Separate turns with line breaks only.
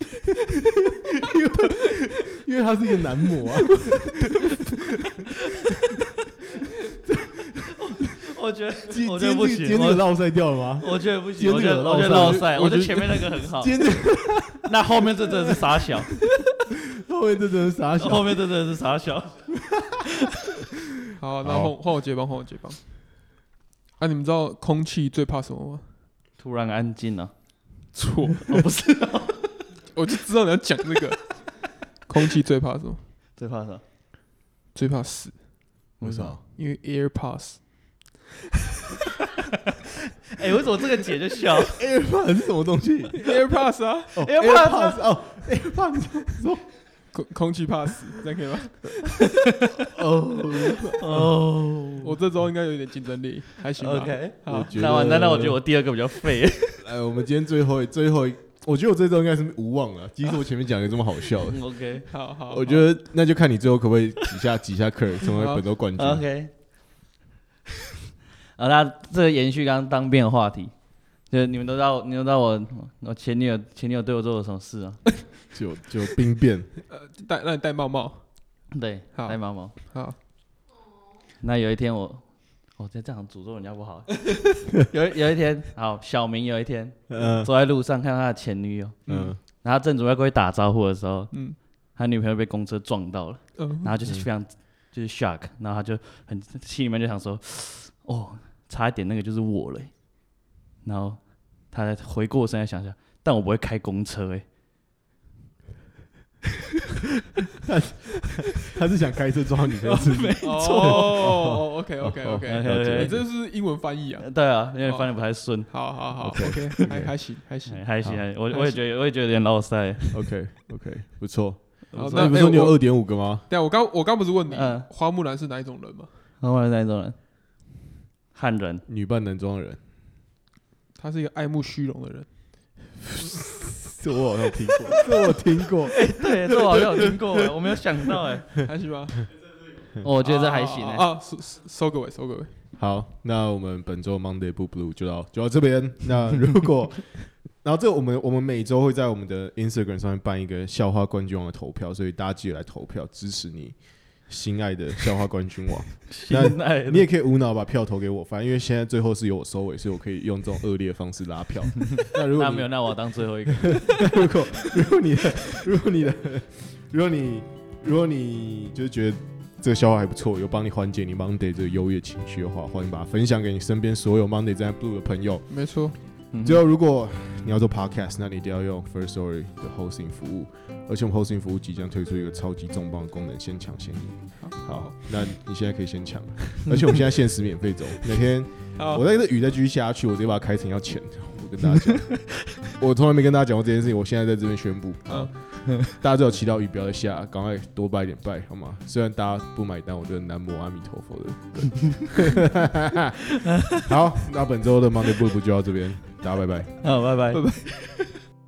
因为他因为他是一个男模啊，
我觉得
今
我
今
觉得
天
不
这个今
行，
天这个
我
落塞掉了吗？
我觉得不
今
行，
天
我
这
觉
个
得我觉得
老
老
师
赛，
我
我
觉得
觉得前面那个很好，
今天
那后面这真的是傻 小，
这后面这真的是傻笑。
后面这真的是傻小。
嗯，好，那
好
换换我接棒，换我接棒。啊，你们知道空气最怕什么吗？
突然安静 了，
错，
哦不是，
我就知道你要讲这个。空气最怕什么？
最怕什么？
最怕死，
为啥？
哦
因为 air pass。
哎，为什么这个姐就 笑？哎
AirPods 哎是什么东 西
air pass 啊，
哦
AirPods
哦，AirPods
空空气怕死，这样可以吗？
哦，
哦
我这周应该有点竞争力，还行吧。
，OK。
我
好，
觉
那我那那哦我觉得
得
我第二个比较废，
哎，我们今天最后一最后一，我觉得我这周应该是无望了。即使我前面讲的这么好笑的，
嗯 OK
好好，
我觉得那就看你最后可不可以挤下挤下克尔，成为
好
本周
嗯
冠军。
OK。啊， 那这个延续刚刚当兵的话题，就是你们都知道，你们都知道我我前女友前女友对我做了什么事啊？
就就兵变，
呃戴那你戴帽帽，
对，
好
带毛毛。
好，
那有一天我，我在这样诅咒人家 不好。有一有一天，好，小明有一天
嗯
走在路上看到他的前女友，
嗯，
然后正准备过去打招呼的时候，
嗯
他女朋友被公车撞到了，
嗯，
然后就是非常、就是 shock，然后他就很心里面就想说，哦，差一点那个就是我了欸、然后他再回过身来想想，但我不会开公车哎、
他是想开车撞到女朋友是不是？
哦哦，OK OK
哦
OK，
了解
你这是英文翻译啊？
对啊，因为翻译不太顺，
好好好
OK，
，OK，
OK
还还行还行。
哎还行，
好
还我我也觉得我也觉得有点落 塞。
OK OK，不错。
好，
那你不
哎
是说你有
我
二点五个吗？
对啊，我刚我刚不是问你
嗯
花木兰是哪一种人吗？
然后我是哪一种人？汉人。
女扮男装的人，
他是一个爱慕虚荣的人。
这我好像听过， 这我听 过。
对，这我好像有听过，我没有想到 哎。
还行吧，
我觉得这还行
啊
哎。
啊，啊收收收个尾，收个尾。
好，那我们本周 Monday Blue Blue 就到就到这边。 那如果，然后这我们我们每周会在我们的 Instagram 上面办一个校花冠军王的投票，所以大家记得来投票支持你心爱的校花冠军王。那
亲爱 的
你也可以无脑把票投给我，反正因为现在最后是由我收尾，所以我可以用这种恶劣的方式拉 票。那如果
那
你
没有，那我要当最后一 个。
如果如果你的如果你的如果你如果你就是觉得这个笑话还不错，有帮你缓解你 Monday 这个优越情绪的话，欢迎把它分享给你身边所有 Monday 在 Blue 的朋友。
没错，
嗯
最后，如果你要做 Podcast，那你一定要用 First Story 的 hosting 服务，而且我们 hosting 服务即将推出一个超级重磅的功能，先抢先赢。好，，那你现在可以先抢，而且我们现在限时免费走，哪天
好，
我在这雨再继续下去，我直接把它开成要钱。我跟大家讲，我从来没跟大家讲过这件事情，我现在在这边宣布，
嗯
大家最好祈祷雨不要再下，赶快多拜一点拜，好吗？虽然大家不买单，我觉得南无阿弥陀佛的。 好，那本周的 Monday Blue 就到这边，大家拜拜。
好，拜拜
拜。